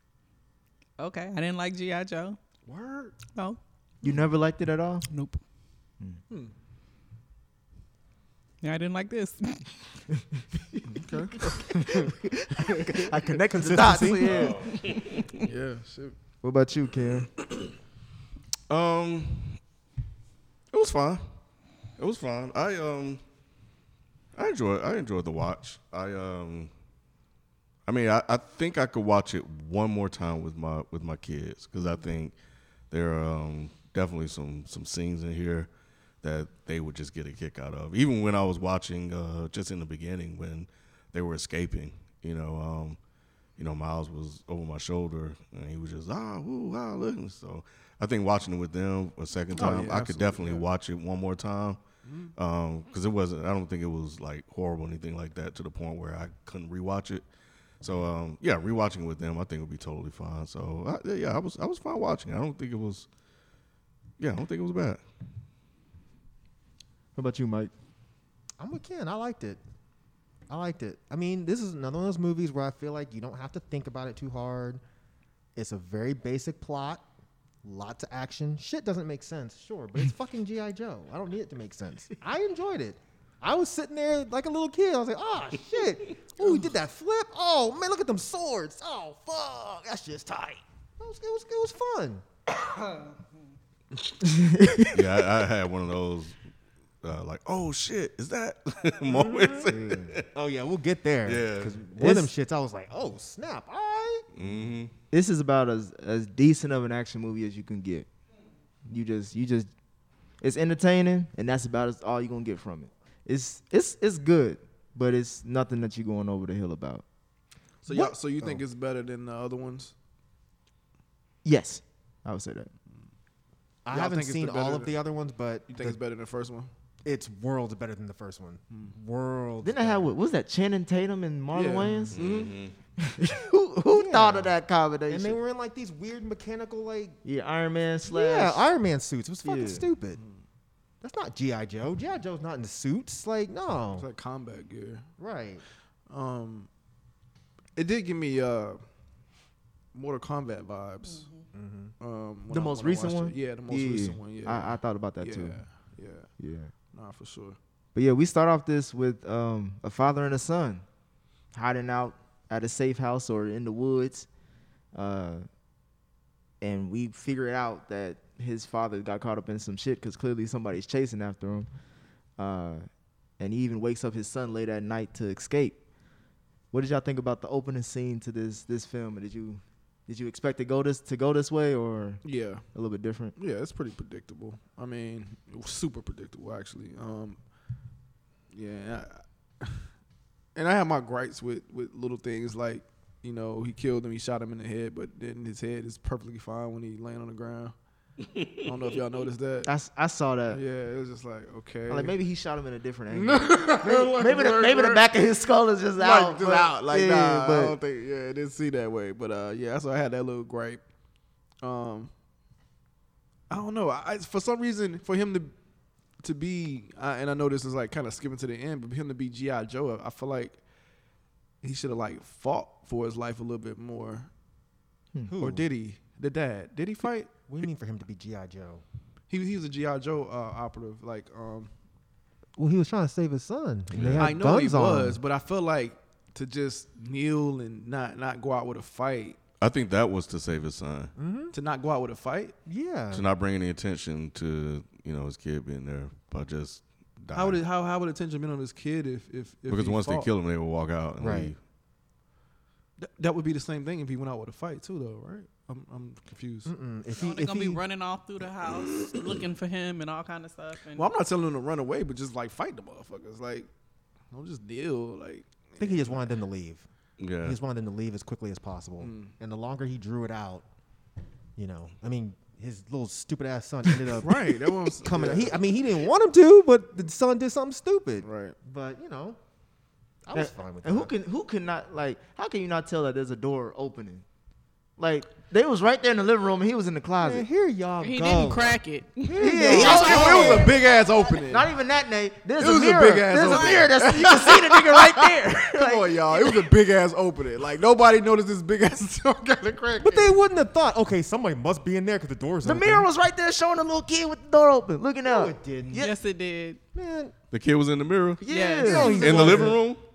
Okay. I didn't like G.I. Joe. Word. No. You never liked it at all? Nope. Yeah, I didn't like this. I connected the dots. Consistency. Yeah. Yeah, shit. What about you, Cam? Um, it was fine. It was fine. I um, I enjoyed. I enjoyed the watch. I um, I mean, I, I think I could watch it one more time with my with my kids because I think there are um, definitely some some scenes in here that they would just get a kick out of. Even when I was watching, uh, just in the beginning when they were escaping, you know, um, you know, Miles was over my shoulder and he was just ah, woo, ah, looking. So I think watching it with them a second Oh, yeah, time, I could absolutely, definitely yeah. Mm-hmm. watch it one more time because it wasn't. I don't think it was like horrible or anything like that to the point where I couldn't rewatch it. So um, yeah, rewatching it with them, I think would be totally fine. So I, yeah, I was I was fine watching. it. I don't think it was. Yeah, I don't think it was bad. What about you, Mike? I'm with Ken. I liked it. I liked it. I mean, this is another one of those movies where I feel like you don't have to think about it too hard. It's a very basic plot, lots of action. Shit doesn't make sense, sure, but it's fucking G.I. Joe. I don't need it to make sense. I enjoyed it. I was sitting there like a little kid. I was like, oh, shit. Ooh, he did that flip. Oh, man, look at them swords. Oh, fuck. That's just tight. It was, it was, it was fun. yeah, I, I had one of those uh, like, oh shit, is that moments? Mm-hmm. Oh, yeah, we'll get there. Yeah. Because one of them It's- shits, I was like, oh, snap. All right. This is about as as decent of an action movie as you can get. You just you just it's entertaining, and that's about as all you're gonna get from it. It's it's it's good, but it's nothing that you're going over the hill about. So you so you think it's better than the other ones? Yes, I would say that. I Y'all haven't think it's seen the better all of than- the other ones, but You think the- it's better than the first one? it's worlds better than the first one. Hmm. Worlds. Then I had what was that Channing Tatum and Marlon Yeah. Mm-hmm. Wayans? who who thought of that combination? and they were in like these weird mechanical like yeah, Iron Man yeah slash Iron Man suits. It was fucking Yeah. stupid. Hmm. That's not GI Joe. GI Joe's not in suits. Like no, It's like combat gear. right? Um, it did give me uh, Mortal Kombat vibes. Um, when the I- most when I recent watched one. it. Yeah, the most recent one. Yeah, Mm-hmm. I, I thought about that yeah, too. yeah. Yeah. Nah, for sure. But yeah, we start off this with um, a father and a son hiding out at a safe house or in the woods. Uh, and we figure out that his father got caught up in some shit because clearly somebody's chasing after him. Uh, and he even wakes up his son late at night to escape. What did y'all think about the opening scene to this this film? Did you did you expect to go this to go this way or Yeah, a little bit different? yeah. It's pretty predictable. I mean, it was super predictable actually. Um, yeah, and I- and I have my gripes with with little things like you know he killed him, he shot him in the head, but then his head is perfectly fine when he laying on the ground. I don't know if y'all noticed that. I, s- I saw that. Yeah, it was just like okay. Like maybe he shot him in a different angle. Like, Maybe the, word, maybe the word. back of his skull is just out. like, just but- out. Like, yeah, nah, I but don't think, yeah, it didn't see that way. But uh, yeah, so I had that little gripe. Um, I don't know. I, I- for some reason, for him to to be, I, and I know this is like kind of skipping to the end, but for him to be GI Joe, I, I feel like he should have like fought for his life a little bit more. Hmm. Or did he? The dad? Did he fight? What do you mean for him to be GI Joe? He he was a GI Joe uh, operative. Like, um, Well, he was trying to save his son. and they had I know he guns on him. was, but I feel like to just kneel and not not go out with a fight. I think that was to save his son, to not go out with a fight. Yeah. to not bring any attention to you know his kid being there by just dying. How would it, how how would attention been on this kid if if, if because he once fought? they kill him, they would walk out and Right. leave. Th- that would be the same thing if he went out with a fight too, though, right? I'm I'm confused. Mm, If he, They're if gonna he- be running all through the house looking for him and all kind of stuff. And Well, I'm not telling him to run away, but just like fight the motherfuckers, like don't just deal. Like I think he just wanted them to leave. He Yeah, just wanted them to leave as quickly as possible. And the longer he drew it out, you know, I mean, his little stupid ass son ended up right, that was coming. He, I mean, he didn't want him to, but the son did something stupid. right. But you know, I was fine with that. and who can who can not like? How can you not tell that there's a door opening? Like they was right there in the living room and he was in the closet. Man, here y'all he go. didn't crack it. Yeah, he Oh, was- it was a big ass opening. not even that, Nate. There's It was a a mirror. big ass there's a opening. mirror. That's you can see the nigga right there. Come on, y'all. It was a big ass opening. Like nobody noticed this big ass kind of crack. But they wouldn't have thought. Okay, somebody must be in there because the door's the open. mirror was right there showing the little kid with the door open, looking out. it didn't. Yeah, Yes, it did. man. the kid was in the mirror yeah. he Yes. in the wasn't. living room.